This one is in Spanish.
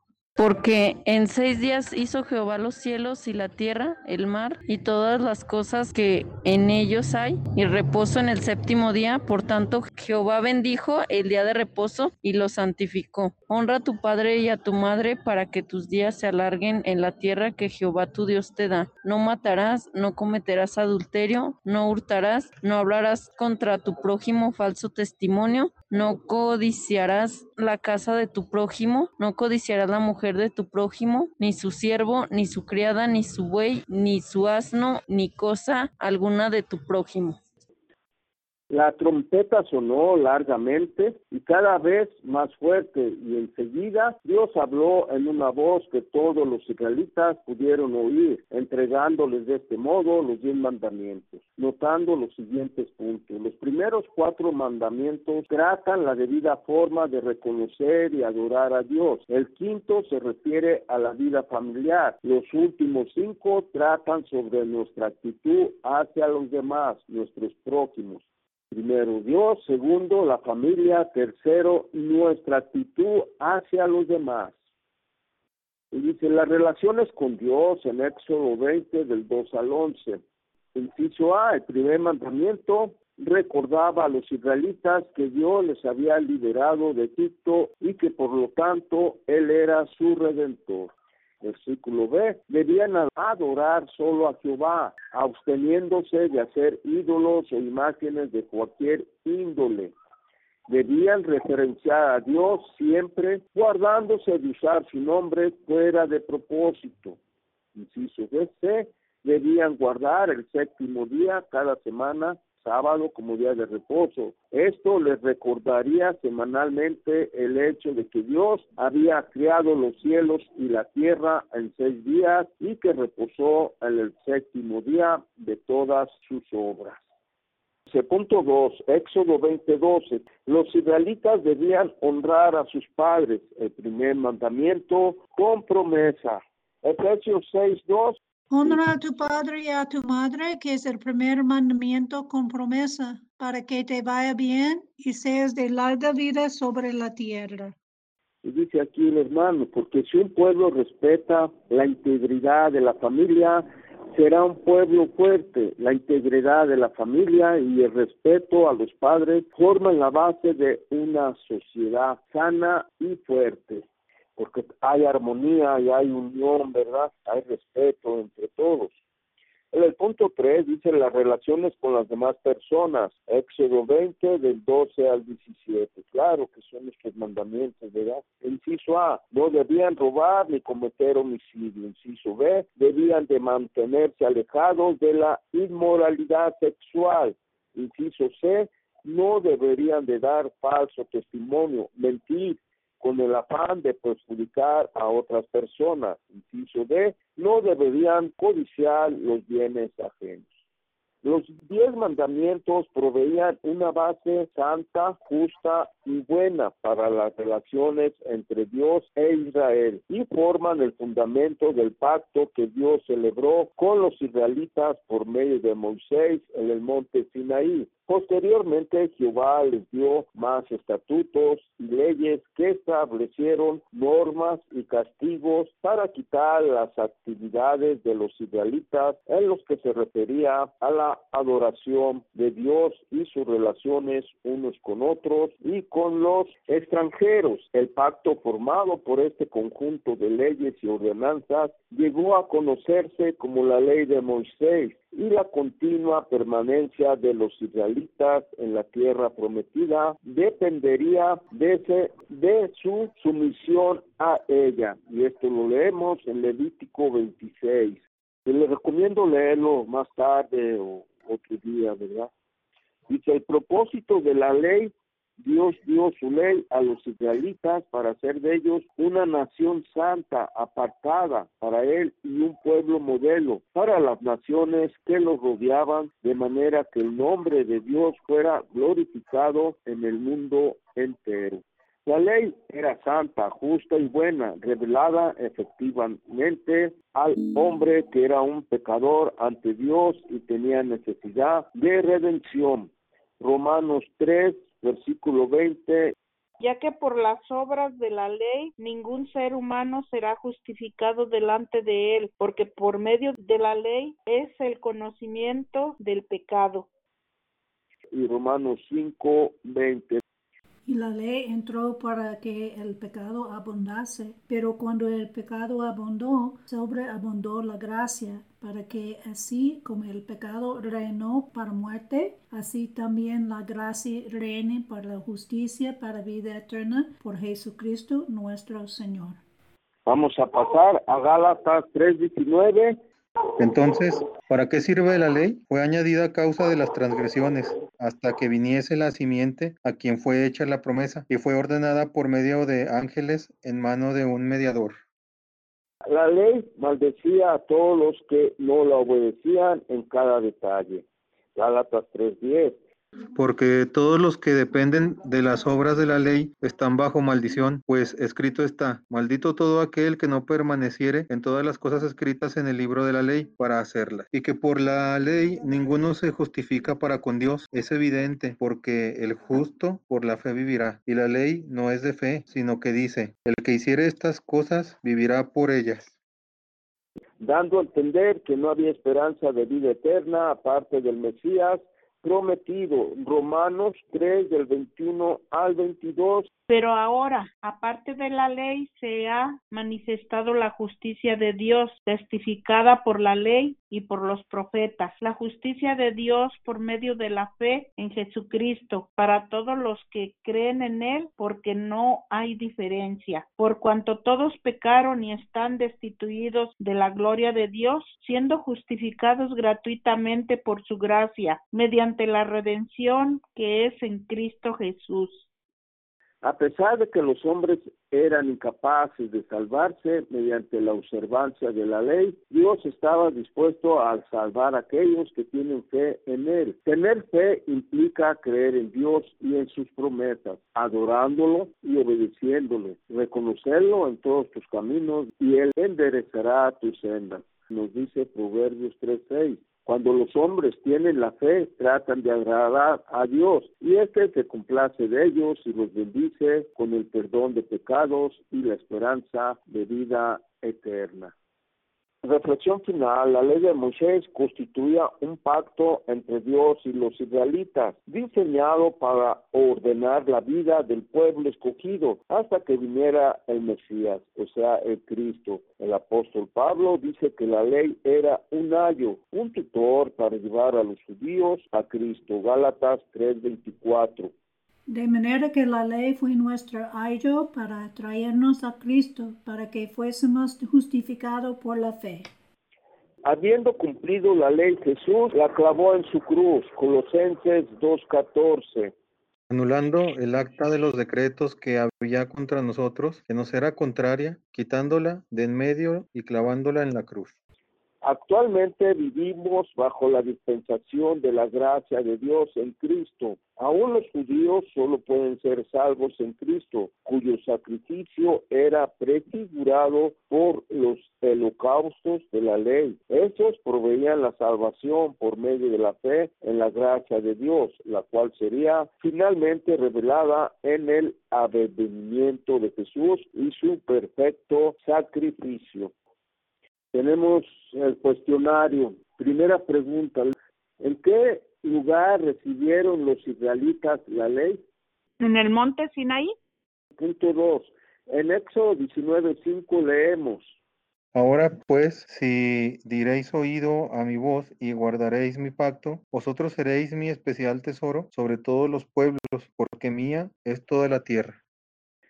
porque en seis días hizo Jehová los cielos y la tierra, el mar y todas las cosas que en ellos hay, y reposo en el séptimo día. Por tanto, Jehová bendijo el día de reposo y lo santificó. Honra a tu padre y a tu madre para que tus días se alarguen en la tierra que Jehová tu Dios te da. No matarás, no cometerás adulterio, no hurtarás, no hablarás contra tu prójimo falso testimonio, no codiciarás la casa de tu prójimo, no codiciarás la mujer de tu prójimo, ni su siervo, ni su criada, ni su buey, ni su asno, ni cosa alguna de tu prójimo. La trompeta sonó largamente y cada vez más fuerte y enseguida Dios habló en una voz que todos los israelitas pudieron oír, entregándoles de este modo los diez mandamientos, notando los siguientes puntos. Los primeros cuatro mandamientos tratan la debida forma de reconocer y adorar a Dios. El quinto se refiere a la vida familiar. Los últimos cinco tratan sobre nuestra actitud hacia los demás, nuestros prójimos. Primero Dios, segundo la familia, tercero nuestra actitud hacia los demás. Y dice las relaciones con Dios en Éxodo 20 del 2 al 11. Inciso A, el primer mandamiento recordaba a los israelitas que Dios les había liberado de Egipto y que por lo tanto Él era su redentor. Versículo B, debían adorar solo a Jehová, absteniéndose de hacer ídolos o imágenes de cualquier índole. Debían referenciar a Dios siempre, guardándose de usar su nombre fuera de propósito. Inciso C, debían guardar el séptimo día cada semana sábado como día de reposo. Esto les recordaría semanalmente el hecho de que Dios había creado los cielos y la tierra en seis días y que reposó en el séptimo día de todas sus obras. Punto 2, Éxodo 20:12. Los israelitas debían honrar a sus padres, el primer mandamiento, con promesa. Efesios 6:2 Honra a tu padre y a tu madre, que es el primer mandamiento con promesa, para que te vaya bien y seas de larga vida sobre la tierra. Y dice aquí el hermano, porque si un pueblo respeta la integridad de la familia, será un pueblo fuerte. La integridad de la familia y el respeto a los padres forman la base de una sociedad sana y fuerte porque hay armonía y hay unión, ¿verdad? Hay respeto entre todos. En el punto 3 dice las relaciones con las demás personas, Éxodo 20 del 12 al 17. Claro que son estos mandamientos, ¿verdad? Inciso A, no debían robar ni cometer homicidio. Inciso B, debían de mantenerse alejados de la inmoralidad sexual. Inciso C, no deberían de dar falso testimonio, mentir con el afán de perjudicar a otras personas. Inciso D, no deberían codiciar los bienes ajenos. Los diez mandamientos proveían una base santa, justa y buena para las relaciones entre Dios e Israel y forman el fundamento del pacto que Dios celebró con los israelitas por medio de Moisés en el monte Sinaí. Posteriormente Jehová les dio más estatutos y leyes que establecieron normas y castigos para quitar las actividades de los israelitas en los que se refería a la adoración de Dios y sus relaciones unos con otros y con los extranjeros. El pacto formado por este conjunto de leyes y ordenanzas llegó a conocerse como la ley de Moisés y la continua permanencia de los israelitas en la tierra prometida dependería de, de su sumisión a ella. Y esto lo leemos en Levítico 26. Y le recomiendo leerlo más tarde o otro día, ¿verdad? Dice, el propósito de la ley Dios dio su ley a los israelitas para hacer de ellos una nación santa, apartada para él y un pueblo modelo para las naciones que los rodeaban, de manera que el nombre de Dios fuera glorificado en el mundo entero. La ley era santa, justa y buena, revelada efectivamente al hombre que era un pecador ante Dios y tenía necesidad de redención. Romanos 3, versículo 20. Ya que por las obras de la ley ningún ser humano será justificado delante de él, porque por medio de la ley es el conocimiento del pecado. Y Romanos 5, 20. Y la ley entró para que el pecado abundase, pero cuando el pecado abundó, sobreabundó la gracia, para que así como el pecado reinó para muerte, así también la gracia reine para la justicia, para vida eterna, por Jesucristo nuestro Señor. Vamos a pasar a Gálatas 3:19 entonces, ¿para qué sirve la ley? Fue añadida a causa de las transgresiones, hasta que viniese la simiente a quien fue hecha la promesa, y fue ordenada por medio de ángeles en mano de un mediador. La ley maldecía a todos los que no la obedecían en cada detalle. Gálatas 3:10 porque todos los que dependen de las obras de la ley están bajo maldición, pues escrito está, maldito todo aquel que no permaneciere en todas las cosas escritas en el libro de la ley para hacerlas. Y que por la ley ninguno se justifica para con Dios, es evidente, porque el justo por la fe vivirá. Y la ley no es de fe, sino que dice, el que hiciere estas cosas vivirá por ellas dando a entender que no había esperanza de vida eterna aparte del Mesías, prometido. Romanos 3 del 21 al 22 pero ahora, aparte de la ley, se ha manifestado la justicia de Dios, testificada por la ley y por los profetas. La justicia de Dios por medio de la fe en Jesucristo, para todos los que creen en Él, porque no hay diferencia. Por cuanto todos pecaron y están destituidos de la gloria de Dios, siendo justificados gratuitamente por su gracia, mediante la redención que es en Cristo Jesús a pesar de que los hombres eran incapaces de salvarse mediante la observancia de la ley, Dios estaba dispuesto a salvar a aquellos que tienen fe en Él. Tener fe implica creer en Dios y en sus promesas, adorándolo y obedeciéndole, reconocerlo en todos tus caminos y Él enderezará tus sendas. Nos dice Proverbios 3.6. Cuando los hombres tienen la fe, tratan de agradar a Dios y este se complace de ellos y los bendice con el perdón de pecados y la esperanza de vida eterna. Reflexión final, la ley de Moisés constituía un pacto entre Dios y los israelitas, diseñado para ordenar la vida del pueblo escogido hasta que viniera el Mesías, o sea, el Cristo. El apóstol Pablo dice que la ley era un ayo, un tutor para llevar a los judíos a Cristo. Gálatas 3:24. De manera que la ley fue nuestro ayo para traernos a Cristo, para que fuésemos justificados por la fe. Habiendo cumplido la ley, Jesús la clavó en su cruz. Colosenses 2.14 anulando el acta de los decretos que había contra nosotros, que nos era contraria, quitándola de en medio y clavándola en la cruz. Actualmente vivimos bajo la dispensación de la gracia de Dios en Cristo. Aún los judíos solo pueden ser salvos en Cristo, cuyo sacrificio era prefigurado por los holocaustos de la ley. Estos proveían la salvación por medio de la fe en la gracia de Dios, la cual sería finalmente revelada en el advenimiento de Jesús y su perfecto sacrificio. Tenemos el cuestionario. Primera pregunta, ¿en qué lugar recibieron los israelitas la ley? En el monte Sinaí. Punto dos, en Éxodo 19.5 leemos. Ahora pues, si diréis oído a mi voz y guardaréis mi pacto, vosotros seréis mi especial tesoro sobre todos los pueblos, porque mía es toda la tierra.